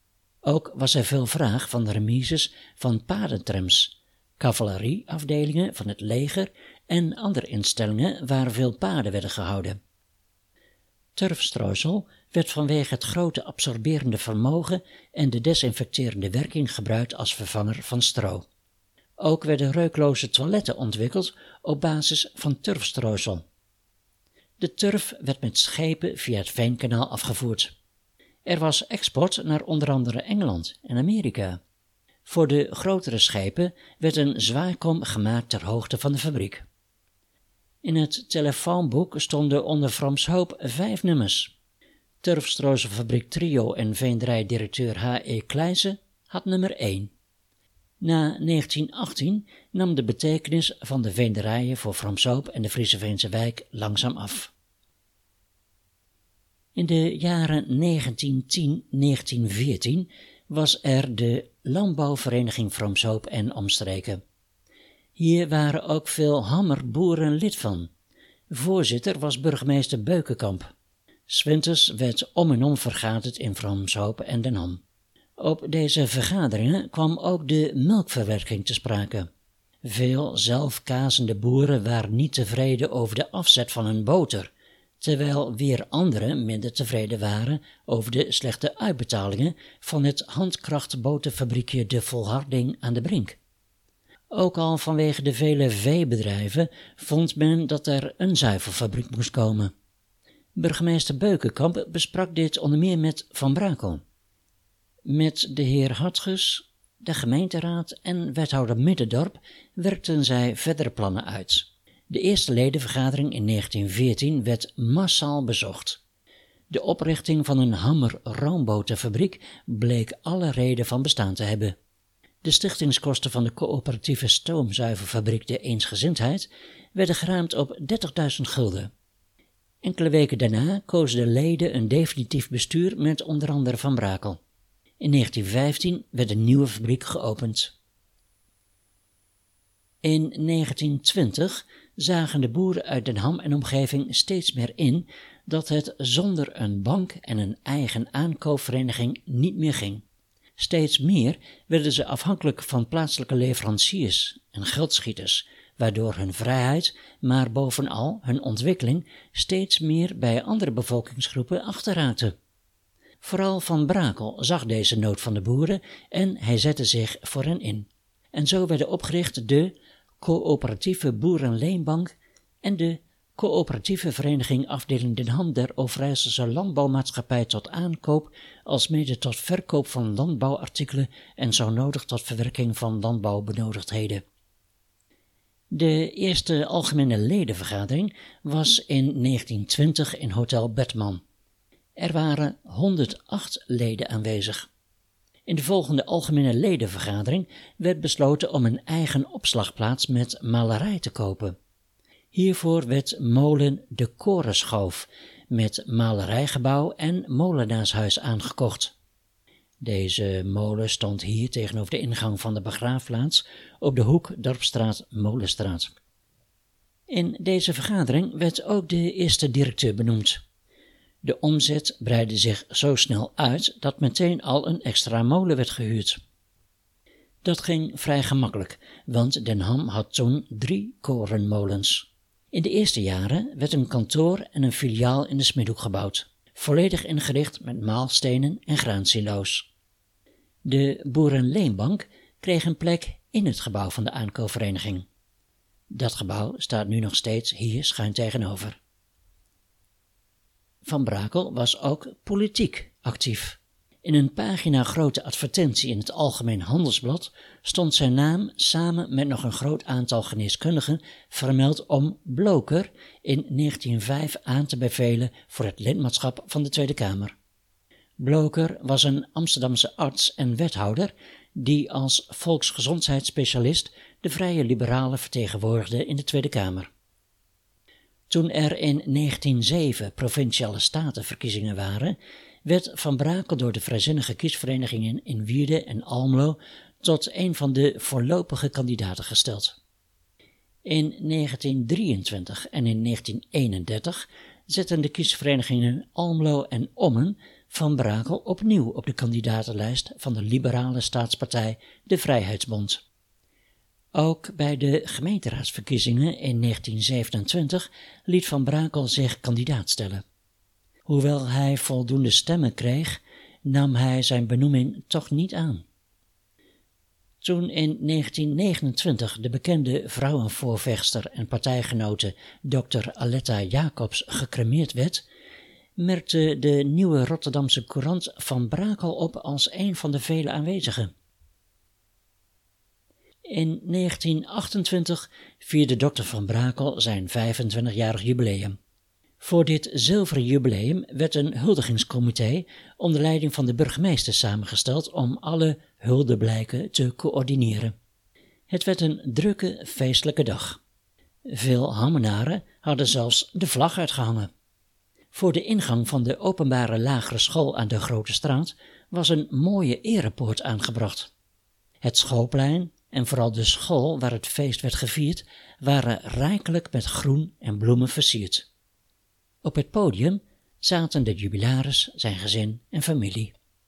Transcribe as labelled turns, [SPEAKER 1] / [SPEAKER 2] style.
[SPEAKER 1] Ook was er veel vraag van de remises van padentrams, cavalerieafdelingen van het leger en andere instellingen waar veel paden werden gehouden. Turfstrooisel werd vanwege het grote absorberende vermogen en de desinfecterende werking gebruikt als vervanger van stro. Ook werden reukloze toiletten ontwikkeld op basis van turfstrooisel. De turf werd met schepen via het Veenkanaal afgevoerd. Er was export naar onder andere Engeland en Amerika. Voor de grotere schepen werd een zwaarkom gemaakt ter hoogte van de fabriek. In het telefoonboek stonden onder Framshoop vijf nummers. Turfstrooselfabriek Trio en veenderij-directeur H.E. Kleijzen had nummer 1. Na 1918 nam de betekenis van de veenderijen voor Framsoop en de Frieseveense wijk langzaam af. In de jaren 1910-1914 was er de Landbouwvereniging Framsoop en omstreken. Hier waren ook veel hammerboeren lid van. Voorzitter was burgemeester Beukenkamp. Swinters werd om en om vergaderd in Framshoop en Den Ham. Op deze vergaderingen kwam ook de melkverwerking te sprake. Veel zelfkazende boeren waren niet tevreden over de afzet van hun boter, terwijl weer anderen minder tevreden waren over de slechte uitbetalingen van het handkrachtboterfabriekje De Volharding aan de Brink. Ook al vanwege de vele veebedrijven vond men dat er een zuivelfabriek moest komen. Burgemeester Beukenkamp besprak dit onder meer met Van Brakel. Met de heer Hartges, de gemeenteraad en wethouder Middendorp werkten zij verdere plannen uit. De eerste ledenvergadering in 1914 werd massaal bezocht. De oprichting van een hammer-roombotenfabriek bleek alle reden van bestaan te hebben. De stichtingskosten van de coöperatieve stoomzuivelfabriek De Eensgezindheid werden geraamd op 30.000 gulden. Enkele weken daarna kozen de leden een definitief bestuur met onder andere Van Brakel. In 1915 werd een nieuwe fabriek geopend. In 1920 zagen de boeren uit Den Ham en omgeving steeds meer in dat het zonder een bank en een eigen aankoopvereniging niet meer ging. Steeds meer werden ze afhankelijk van plaatselijke leveranciers en geldschieters, waardoor hun vrijheid, maar bovenal hun ontwikkeling, steeds meer bij andere bevolkingsgroepen achterraakte. Vooral Van Brakel zag deze nood van de boeren en hij zette zich voor hen in. En zo werden opgericht de Coöperatieve Boerenleenbank en de Coöperatieve Vereniging Afdeling Den Ham der Overijsselse Landbouwmaatschappij tot aankoop, als mede tot verkoop van landbouwartikelen en zo nodig tot verwerking van landbouwbenodigdheden. De eerste algemene ledenvergadering was in 1920 in Hotel Bedman. Er waren 108 leden aanwezig. In de volgende algemene ledenvergadering werd besloten om een eigen opslagplaats met malerij te kopen. Hiervoor werd molen De Korenschoof met malerijgebouw en molenaarshuis aangekocht. Deze molen stond hier tegenover de ingang van de begraafplaats op de hoek Dorpstraat Molenstraat. In deze vergadering werd ook de eerste directeur benoemd. De omzet breidde zich zo snel uit dat meteen al een extra molen werd gehuurd. Dat ging vrij gemakkelijk, want Den Ham had toen drie korenmolens. In de eerste jaren werd een kantoor en een filiaal in de Smidhoek gebouwd, volledig ingericht met maalstenen en graansilo's. De Boerenleenbank kreeg een plek in het gebouw van de aankoopvereniging. Dat gebouw staat nu nog steeds hier schuin tegenover. Van Brakel was ook politiek actief. In een pagina grote advertentie in het Algemeen Handelsblad stond zijn naam samen met nog een groot aantal geneeskundigen vermeld om Bloker in 1905 aan te bevelen voor het lidmaatschap van de Tweede Kamer. Bloker was een Amsterdamse arts en wethouder die als volksgezondheidsspecialist de vrije liberalen vertegenwoordigde in de Tweede Kamer. Toen er in 1907 provinciale statenverkiezingen waren, werd Van Brakel door de vrijzinnige kiesverenigingen in Wierde en Almelo tot een van de voorlopige kandidaten gesteld. In 1923 en in 1931 zetten de kiesverenigingen Almelo en Ommen Van Brakel opnieuw op de kandidatenlijst van de liberale staatspartij de Vrijheidsbond. Ook bij de gemeenteraadsverkiezingen in 1927 liet Van Brakel zich kandidaat stellen. Hoewel hij voldoende stemmen kreeg, nam hij zijn benoeming toch niet aan. Toen in 1929 de bekende vrouwenvoorvechter en partijgenote Dr. Aletta Jacobs gecremeerd werd, merkte de nieuwe Rotterdamse courant Van Brakel op als een van de vele aanwezigen. In 1928 vierde Dr. Van Brakel zijn 25-jarig jubileum. Voor dit zilveren jubileum werd een huldigingscomité onder leiding van de burgemeester samengesteld om alle huldeblijken te coördineren. Het werd een drukke, feestelijke dag. Veel Hammenaren hadden zelfs de vlag uitgehangen. Voor de ingang van de openbare lagere school aan de Grote Straat was een mooie erepoort aangebracht. Het schoolplein en vooral de school waar het feest werd gevierd waren rijkelijk met groen en bloemen versierd. Op het podium zaten de jubilaris, zijn gezin en familie.